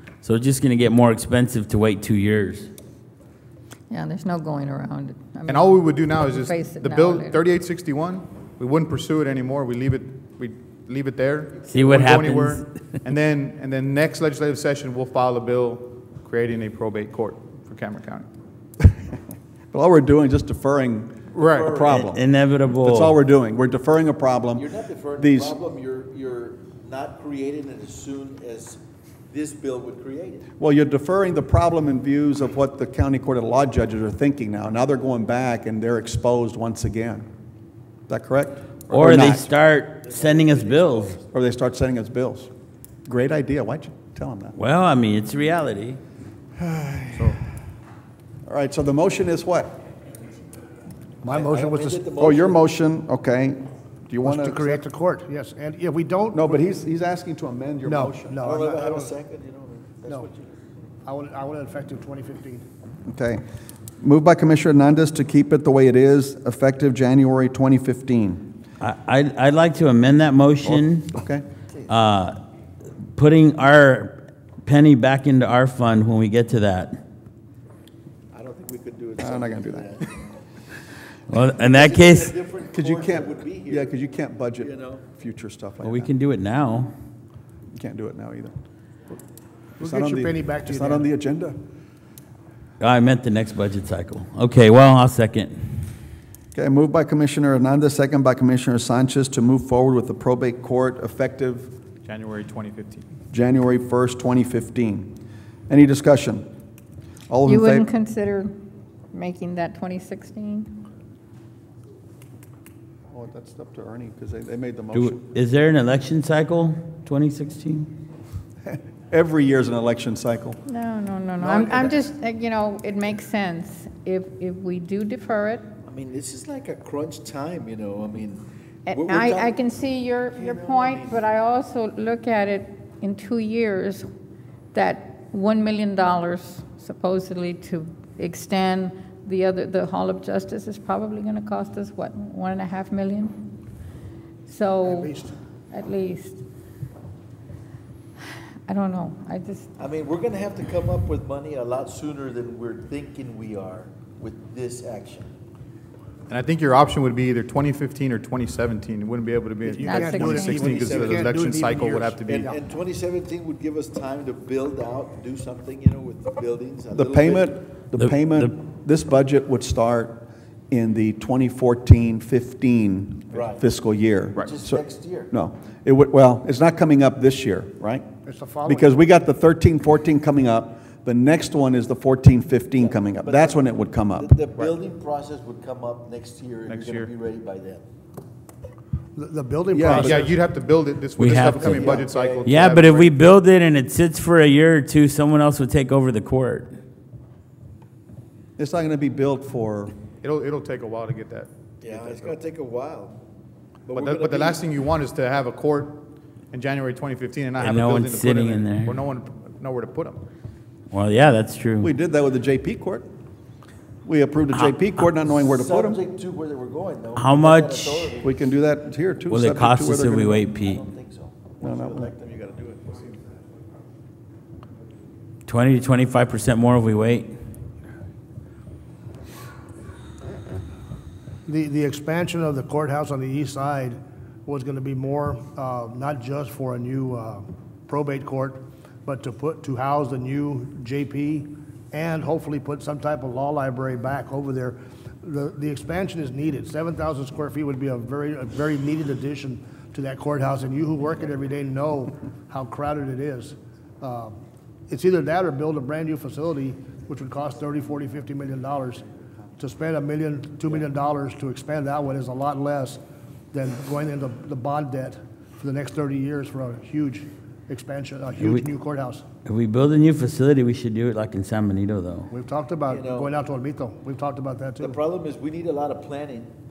so it's just gonna get more expensive to wait two years. Yeah, there's no going around. I mean, And all we would do now is Face it just, the now bill, or later. 3861, we wouldn't pursue it anymore, we leave it, we leave it there. See what Wouldn't go happens. anywhere. And then, and then next legislative session, we'll file a bill creating a probate court for Cameron County. But all we're doing is just deferring Right. a problem. Inevitable. That's all we're doing. We're deferring a problem. You're not deferring the These- problem, you're, you're not creating it as soon as this bill would create it. Well, you're deferring the problem in views of what the county court of law judges are thinking now. Now they're going back and they're exposed once again. Is that correct? Or they not? start sending us bills. Or they start sending us bills. Great idea. Why'd you tell them that? Well, I mean, it's reality. All right, so the motion is what? My motion was to, Oh, your motion, okay. Do you was want to create the court, yes, and if we don't, no, No, but he's, he's asking to amend your no, motion. no, I I'm don't not- ever I have a don't, second, you know, Oh, that's no. what you. I want, it- I want it effective 2015. Okay. Moved by Commissioner Hernandez to keep it the way it is, effective January 2015. I I'd, I'd like to amend that motion, Oh, Okay? uh, putting our penny back into our fund when we get to that. I don't think we could do it. I'm not gonna do that. Well, in that case, Because you can't, Would be here. yeah, because you can't you budget know? future stuff like well, that. we can do it now. You can't do it now either. We'll It's not get on your the- penny back to you It's not then. on the agenda. I meant the next budget cycle. Okay, well, I'll second. Okay, moved by Commissioner Hernandez, second by Commissioner Sanchez to move forward with the probate court effective January 2015. January 1st, 2015. Any discussion? All those You in favor? wouldn't consider making that 2016? Oh, that's up to Ernie, because they, they made the motion. Do, is there an election cycle, 2016? Every year's an election cycle. No, no, no, no. I'm, I'm just, uh, you know, it makes sense. If, if we do defer it, I mean, this is like a crunch time, you know, I mean. we're- and we're I, I talking- can see your, your point, but I also look at it in two years, that $1 million supposedly to extend the other, the Hall of Justice is probably going to cost us, what, one and a half million? So. At least. At least. I don't know. I just, I mean, we're gonna have to come up with money a lot sooner than we're thinking we are with this action. And I think your option would be either 2015 or 2017, it wouldn't be able to be You Not can't do it in 2016 even- because you the can't do it in election even cycle would years. uh, have to be. And, and twenty seventeen would give us time to build out, do something, you know, with the buildings a The little bit. payment, the The- payment, this budget would start in the 2014-15 Right. fiscal year. Which is So- next year. No, it would, well, it's not coming up this year, right? It's the following. Because we got the 13-14 coming up, the next one is the 14-15 coming up. But That's the- when it would come up. The, the building process would come up next year, and Um, Next you're year. gonna be ready by then. The- The building Yeah, Yeah, process, you'd have to build it this, We with this have to. upcoming budget cycle. to Yeah, have but it if ready. we build it and it sits for a year or two, someone else would take over the court. It's not going to be built for, It'll, it'll take a while to get that. Yeah, it's gonna take a while. But we're the, gonna but the be- last thing you want is to have a court in January 2015 and not And have a no building to one's put them sitting in there. Or no one, nowhere to put them. Well, yeah, that's true. we did that with the JP court. We approved the JP Ah, court not knowing where to put them. Subject to where they were going, though. How We got that much authority. We can do that here, too. Will subject it to cost where us they're if we gonna- wait, I Pete? don't think so. No, Once you no. elect them, you gotta do it. 20 to 25% more if we wait? the, the expansion of the courthouse on the east side was going to be more, uh, not just for a new uh, probate court, but to put, to house the new JP and hopefully put some type of law library back over there. The, the expansion is needed. 7,000 square feet would be a very, a very needed addition to that courthouse, and you who work it every day know how crowded it is. Uh, It's either that or build a brand-new facility, which would cost 30, 40, 50 million dollars. To spend a million, two million dollars to expand that one is a lot less than going into the bond debt for the next 30 years for a huge expansion, a huge new courthouse. If we build a new facility, we should do it like in San Benito, though. We've talked about You know- going out to Olmito. We've talked about that, The too. problem is, we need a lot of planning,